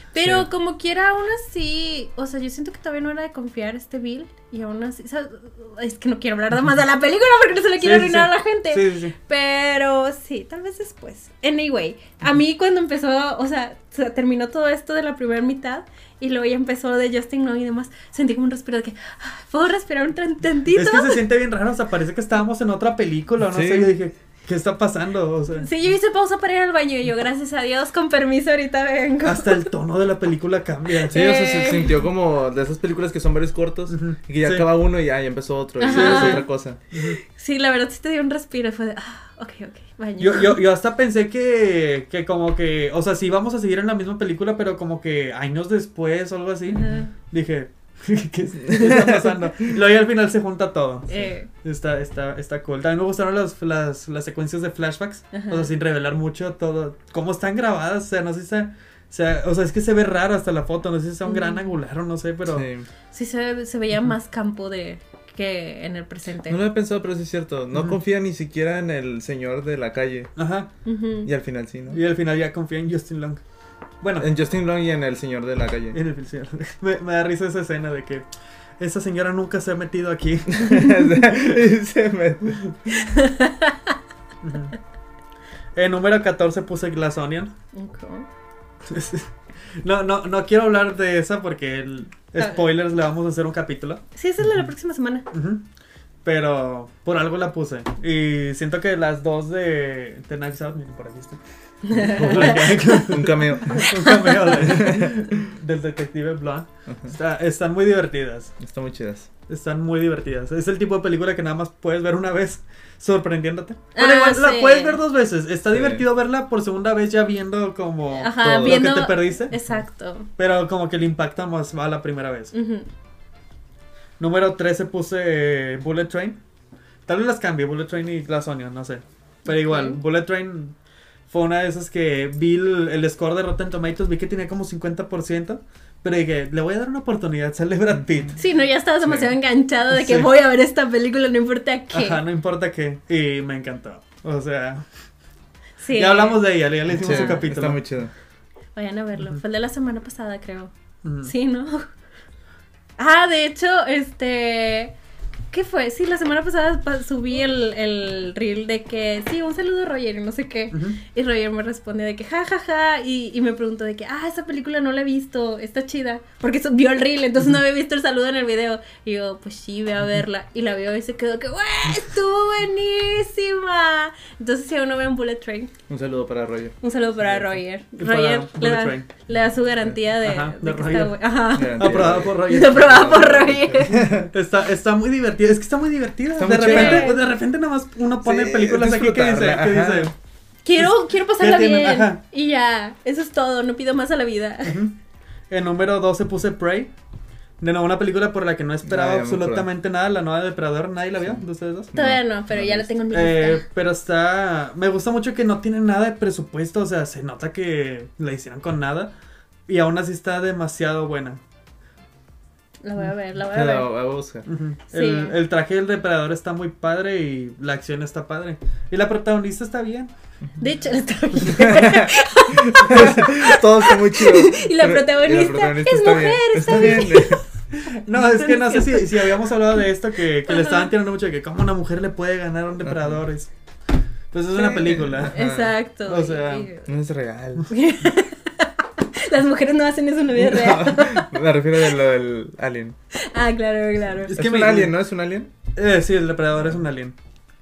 Pero Sí. como quiera, aún así, o sea, yo siento que todavía no era de confiar este Bill y aún así, o sea, es que no quiero hablar de más de la película porque no se le quiero Sí, sí, arruinar sí. a la gente. Sí, sí, sí. Pero sí, tal vez después. Anyway, a mí cuando empezó, o sea, se terminó todo esto de la primera mitad y luego ya empezó lo de Justin Long y demás, sentí como un respiro de que, "Ah, ¿puedo respirar un tran- tantito? Es que se siente bien raro, o sea, parece que estábamos en otra película, no Sí. sé, yo dije, ¿qué está pasando? O sea, Sí, yo hice pausa para ir al baño y yo, gracias a Dios, con permiso, ahorita vengo. hasta el tono de la película cambia. Sí, o sea, se Eh. sintió como de esas películas que son varios cortos Ujú. y que ya Sí. acaba uno y ya, ya empezó otro y Ajá. ya es otra cosa. Sí, la verdad sí te dio un respiro y fue de, ah, ok, ok, baño. Yo, yo, yo hasta pensé que, que como que, o sea, sí vamos a seguir en la misma película, pero como que años después o algo así. Ajá. Dije, ¿qué, es- qué está pasando? Y Luego ya al final se junta todo. Eh, Está, está, está cool. También me gustaron las, las, las secuencias de flashbacks. Ajá. O sea, sin revelar mucho todo. Cómo están grabadas. O sea, no sé si sea, sea- o sea, es que se ve raro hasta la foto. No sé si sea un gran Mm. angular o no sé, pero. Sí. Sí, se, se veía más campo de que en el presente. No lo he pensado, pero sí es cierto. No Ujú. confía ni siquiera en el señor de la calle. Ajá. Ujú. Y al final sí, ¿no? Y al final ya confía en Justin Long. Bueno, En Justin Long y en el señor de la calle. en el cierre. me, me da risa esa escena de que. Esa señora nunca se ha metido aquí. Se me- Ujú. En número 14 puse Glass Onion. Ok. No, no, no quiero hablar Ah. de esa porque el spoilers le vamos a hacer un capítulo. Sí, esa es la, la próxima semana. Ujú. Pero por algo la puse. Y siento que las dos de, de Knives Out, miren, por aquí está. Un cameo. Un cameo de- del detective Blanc. Está- están muy divertidas. Están muy chidas. Están muy divertidas. Es el tipo de película que nada más puedes ver una vez sorprendiéndote. Pero Ah, igual sí. la puedes ver dos veces. Está Sí. divertido verla por segunda vez ya viendo como Ajá, todo lo viendo- que te perdiste. Exacto. Pero como que le impacta más a la primera vez. Ujú. Número 13 puse eh, Bullet Train. Tal vez las cambie, Bullet Train y Glass Onion, no sé. Pero igual, Ok. Bullet Train fue una de esas que vi el, el score de Rotten Tomatoes, vi que tenía como 50%, pero dije, le voy a dar una oportunidad, sale Brad Pitt. Sí, no, ya estabas Sí. demasiado enganchado de que Sí. voy a ver esta película, no importa qué. Ajá, no importa qué. Y me encantó. O sea, Sí. ya hablamos de ella, ya le hicimos Sí, un capítulo. Está muy chido. Vayan a verlo. Fue el de la semana pasada, creo. Ujú. Sí, ¿no? Ah, de hecho, este. ¿Qué fue? Sí, la semana pasada pa- subí el, el reel de que, sí, un saludo Roger y no sé qué. Ujú. Y Roger me responde de que, ja, ja, ja. Y, y me preguntó de que, ah, esa película no la he visto, está chida. Porque so- vio el reel, entonces no había visto el saludo en el video. Y yo, pues sí, ve a verla. Y la vio y se quedó que, ¡güey! ¡Estuvo buenísima! Entonces, si aún no ven Bullet Train, Un saludo para Roger. un saludo para Roger. Y para Roger le Bullet da, Train. le da su garantía de, Ajá, de de que Roger. está bu- Ajá. Garantía. Aprobado por Roger. Está aprobada por Roger. Está, está muy divertida, es que está muy divertida. Está de, muy repente, chévere. de repente nada más uno pone Sí, películas aquí que dice, disfrutarla, que ajá. dice Quiero, quiero pasarla Ya tiene- bien. ajá. Y ya, eso es todo, no pido más a la vida. Ujú. En número 12 puse Prey. De nuevo, una película por la que no esperaba Nadie me absolutamente nada. La nueva de Depredador, nadie la vio, de ustedes dos. Todavía no, pero no ya lo la tengo en mi Eh, lista. pero está. Me gusta mucho que no tiene nada de presupuesto. O sea, se nota que la hicieron con nada. Y aún así está demasiado buena. La voy a ver, la voy a Te ver. la voy a buscar. Ujú. Sí. El, el traje del depredador está muy padre y la acción está padre. Y la protagonista está bien. De hecho, la está bien. Ah, Todo está muy chido. Y la Pero- protagonista es está mujer, está bien. No, es que no sé si, si habíamos hablado de esto, que, que le estaban tirando mucho de que cómo una mujer le puede ganar a un depredador. Es- Pues es una Sí. película. Exacto. O sea, Y- No es real. Las mujeres no hacen eso en la vida real. No, me refiero de lo del alien. Ah, claro, claro. Es Es, que un me- alien, ¿no? ¿Es un alien? Eh, sí, el depredador es un alien.